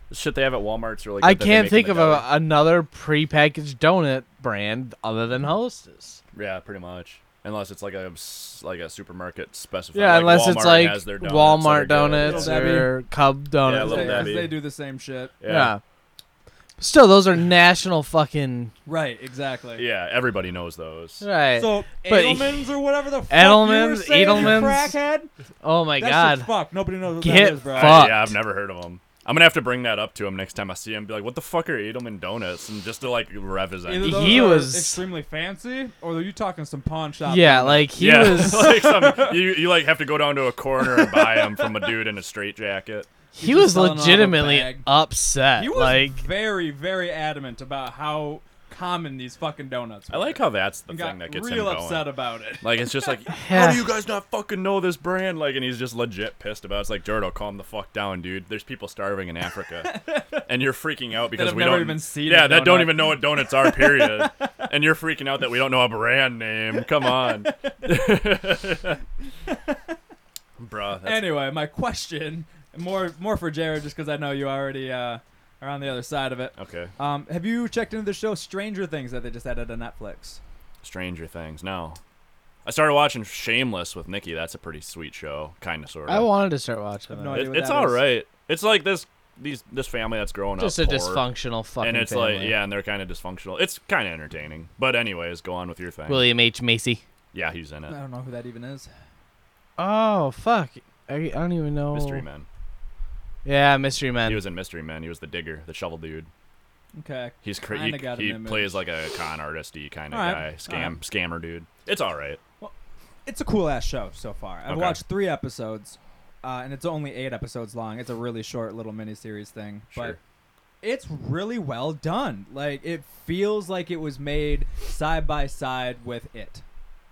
shit they have at Walmart's really. Good I that they can't make think in the of deli. a, another prepackaged donut brand other than Hostess. Yeah, pretty much. unless it's like a s- like a supermarket specified. Yeah, like unless Walmart it's like has their donuts, Walmart other donuts, Little Debbie. or Cub donuits. Little They- 'cause Debbie. they do the same shit. yeah. Yeah. Still, those are national fucking Right, exactly. yeah, everybody knows those. right. So But- Edelman's or whatever the fuck you were Edelman's, saying, you Edelman's. crackhead. oh my That god. shit's fucked. Nobody knows what Get that is, bro. fucked. Yeah, I've never heard of them. I'm gonna have to bring that up to him next time I see him. and Be like, "What the fuck are Edelman donuts?" And just to like rev his Either engine. those He are was- extremely fancy, or are you talking some pawn shop? Yeah, like he yeah, was like some, you you like have to go down to a corner and buy them from a dude in a straitjacket. he was was selling out of legitimately bag. upset. He was like very, very adamant about how common these fucking donuts. Were. I like how that's the And thing got that gets him real going. upset about it. Like it's just like, how Yeah. do you guys not fucking know this brand? Like, and he's just legit pissed about. It. It's like, Jordo, calm the fuck down, dude. There's people starving in Africa, and you're freaking out because have we never don't even seen Yeah, a that don't donut. even know what donuts are. Period. and you're freaking out that we don't know a brand name. Come on, bruh. That's, anyway, my question, more more for Jared, just because I know you already uh, are on the other side of it. okay, Um, have you checked into the show Stranger Things that they just added to Netflix? Stranger Things. No, I started watching Shameless with Nikki. That's a pretty sweet show, kind of sort of. I wanted to start watching. No that. idea It- what it's that all is. right. It's like this these this family that's growing Just a up poor. dysfunctional fucking. and it's like family. yeah and they're kind of dysfunctional it's kind of entertaining but anyways go on with your thing William H Macy. yeah he's in I it don't know who that even is. Oh fuck! I, I don't even know. mystery man Yeah, Mystery Men. he was in mystery man he was the digger the shovel dude Okay. he's cra- Kinda he, got an he image. plays like a con artisty kind of All guy right, scam all right. scammer dude it's all right It's a cool ass show so far. I've Okay. watched three episodes, uh, and it's only eight episodes long. It's a really short little miniseries thing, Sure. but it's really well done. Like it feels like it was made side by side with it.